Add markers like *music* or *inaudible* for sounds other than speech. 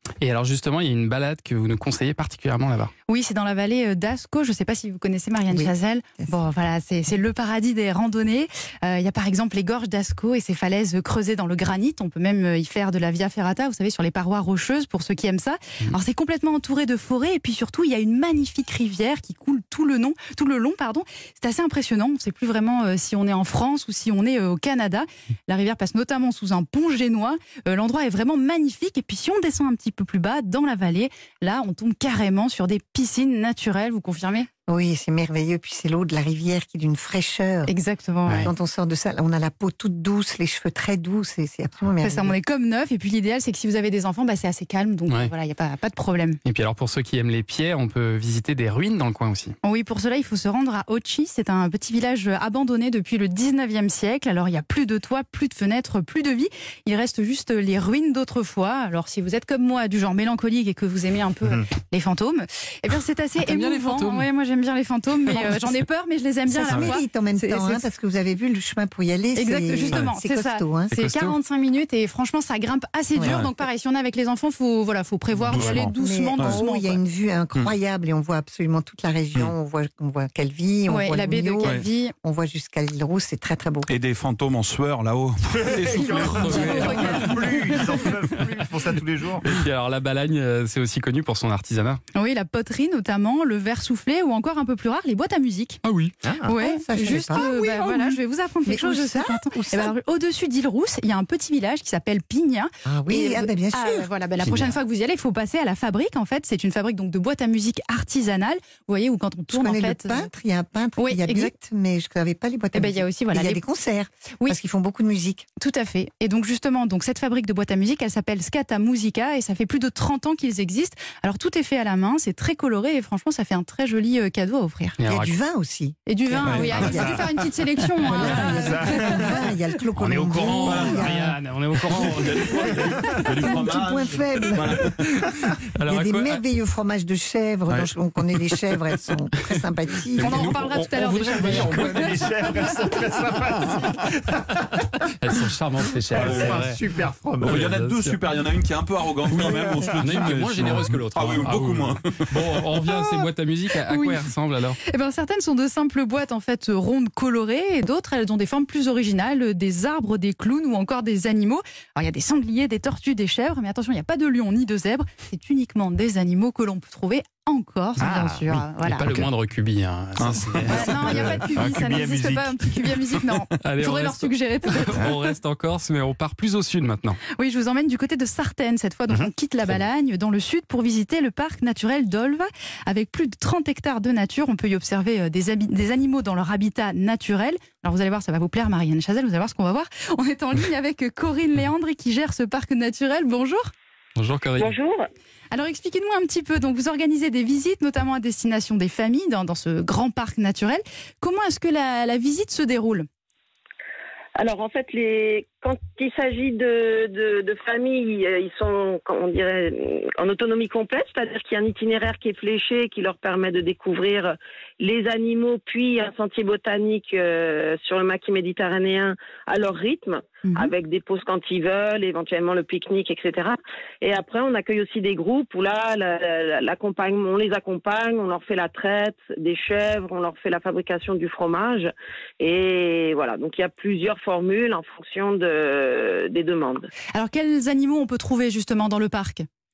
Et alors justement, il y a une balade que vous nous conseillez particulièrement là-bas. Oui, c'est dans la vallée euh, d'Ascaux. Je ne sais pas si vous connaissez Marianne Oui. Chazelle. Bon, voilà, c'est le paradis des randonnées. Euh, Il y a par exemple les gorges d'Ascaux et ces falaises creusées dans le granit. On peut même euh, y faire de la via ferrata, vous savez, sur les parois rocheuses pour ceux qui aiment ça. Mhm. Alors c'est complètement entouré de forêts et puis surtout il y a une magnifique rivière qui coule tout le, long, tout le long. pardon. C'est assez impressionnant. On ne sait plus vraiment euh, si on est en France ou si on est euh, au Canada. La rivière passe notamment sous un pont génois. L'endroit est vraiment magnifique. Et puis si on descend un petit peu plus bas, dans la vallée, là on tombe carrément sur des piscines naturelles. Vous confirmez? Oui, c'est merveilleux. Puis c'est l'eau de la rivière qui est d'une fraîcheur. Exactement. ouais. Quand on sort de ça, on a la peau toute douce, les cheveux très doux. C'est c'est absolument C'est ça, on merveilleux. est comme neuf. Et puis l'idéal, c'est que si vous avez des enfants, bah, c'est assez calme. Donc Ouais. voilà, il n'y a pas, pas de problème. Et puis alors pour ceux qui aiment les pierres, on peut visiter des ruines dans le coin aussi. Oui, pour cela, il faut se rendre à Ochi. C'est un petit village abandonné depuis le 19e siècle. Alors, il n'y a plus de toit, plus de fenêtres, plus de vie. Il reste juste les ruines d'autrefois. Alors, si vous êtes comme moi, du genre mélancolique et que vous aimez un peu *laughs* les fantômes, eh bien, c'est assez Ah, t'aimes bien les émouvant. fantômes Ouais, moi, j'aime bien les fantômes, mais euh, j'en ai peur, mais je les aime bien Ça à la mérite en même temps, hein, parce que vous avez vu le chemin pour y aller. Exact, c'est- justement, c'est costaud. Hein. C'est C'est costaud. 45 minutes et franchement, ça grimpe assez dur. Ouais. Donc, pareil, si on est avec les enfants, faut, voilà, faut prévoir d'y aller doucement, Mais doucement. il y a une vue incroyable et on voit absolument toute la région. On voit, on voit Calvi, on Ouais, voit la baie de Calvi. on voit jusqu'à l'île Rousse. C'est très très beau. Et des fantômes en sueur là-haut. *laughs* plus, ils en plus, ils font ça tous les jours. Et puis alors la Balagne, euh, c'est aussi connu pour son artisanat. Oui, la poterie notamment, le verre soufflé ou encore un peu plus rare, les boîtes à musique. Ah oui. ouais, ça, je juste, pas. euh, bah, voilà, je vais vous apprendre quelque chose Eh ben, Au-dessus d'Île Rousse, il y a un petit village qui s'appelle Pigna. Ah oui, Et- ah ben bien sûr. Ah, voilà, ben, la Pigna. prochaine fois que vous y allez, il faut passer à la fabrique. En fait, c'est une fabrique donc de boîtes à musique artisanale. Vous voyez, où quand on Je tourne, en connais fait. le peintre, il y a un peintre Oui, qui y habite, exact. mais je ne savais pas les boîtes à Eh ben, il y a musique. aussi, voilà, il y a des concerts, Oui. parce qu'ils font beaucoup de musique. Tout à fait. Et donc justement, donc cette fabrique de boîtes à musique, elle s'appelle Scata Musica et ça fait plus de 30 ans qu'ils existent. Alors tout est fait à la main, c'est très coloré et franchement, ça fait un très joli euh, cadeau à offrir. Et Il y a du vin aussi. Et du vin, oui, ah, j'ai dû faire une petite sélection. hein. Il y a il y a le clos on est au courant, il y a Marianne, on est au courant. quel *laughs* petit point faible. il y a des merveilleux fromages de chèvre. On connaît les chèvres, elles sont très sympathiques. On en reparlera tout à l'heure. on des voudrait chèvres. venir. On connaît les chèvres, elles sont très sympathiques. Elles sont charmantes ces chèvres. Elles c'est un super fromage. Il y en a deux super. Il y en a une qui est un peu arrogante quand même. On se le Il y en a une dit, qui est mais moins généreuse que l'autre. Ah oui, hein. beaucoup moins. Bon, on revient à ces boîtes à musique. À, quoi ressemblent alors? Eh ben, certaines sont de simples boîtes en fait rondes colorées et d'autres elles ont des formes plus originales, des arbres, des clowns ou encore des animaux. Alors il y a des sangliers, des tortues, des chèvres, mais attention, il n'y a pas de lion ni de zèbre. C'est uniquement des animaux que l'on peut trouver en Corse, Ah, bien sûr. oui. Voilà. Et pas le moindre cubi. hein. Ça, Ah. c'est- Ah, *laughs* non, il n'y a pas de cubi, ça cubi n'existe pas, un petit cubi à musique, non. *laughs* Allez, on faudrait leur reste, suggérer peut-être. *laughs* on reste en Corse, mais on part plus au sud maintenant. Oui, je vous emmène du côté de Sartène cette fois. Donc on quitte la Balagne dans le sud pour visiter le parc naturel d'Olva. Avec plus de 30 hectares de nature, on peut y observer euh, des animaux dans leur habitat naturel. Alors vous allez voir, ça va vous plaire, Marianne Chazelle, vous allez voir ce qu'on va voir. On est en ligne avec Corinne Léandre qui gère ce parc naturel. Bonjour. Bonjour Corinne. Bonjour. Alors expliquez-nous un petit peu. Donc vous organisez des visites, notamment à destination des familles dans, dans ce grand parc naturel. Comment est-ce que la, la visite se déroule? Alors en fait, les... quand il s'agit de, de, de familles, euh, ils sont, on dirait, en autonomie complète, c'est-à-dire qu'il y a un itinéraire qui est fléché, qui leur permet de découvrir les animaux, puis un sentier botanique euh, sur le maquis méditerranéen à leur rythme, Mhm. avec des pauses quand ils veulent, éventuellement le pique-nique, etc. Et après, on accueille aussi des groupes où là, on les accompagne, on leur fait la traite des chèvres, on leur fait la fabrication du fromage. Et voilà, donc il y a plusieurs formules en fonction de, des demandes. Alors quels animaux on peut trouver justement dans le parc?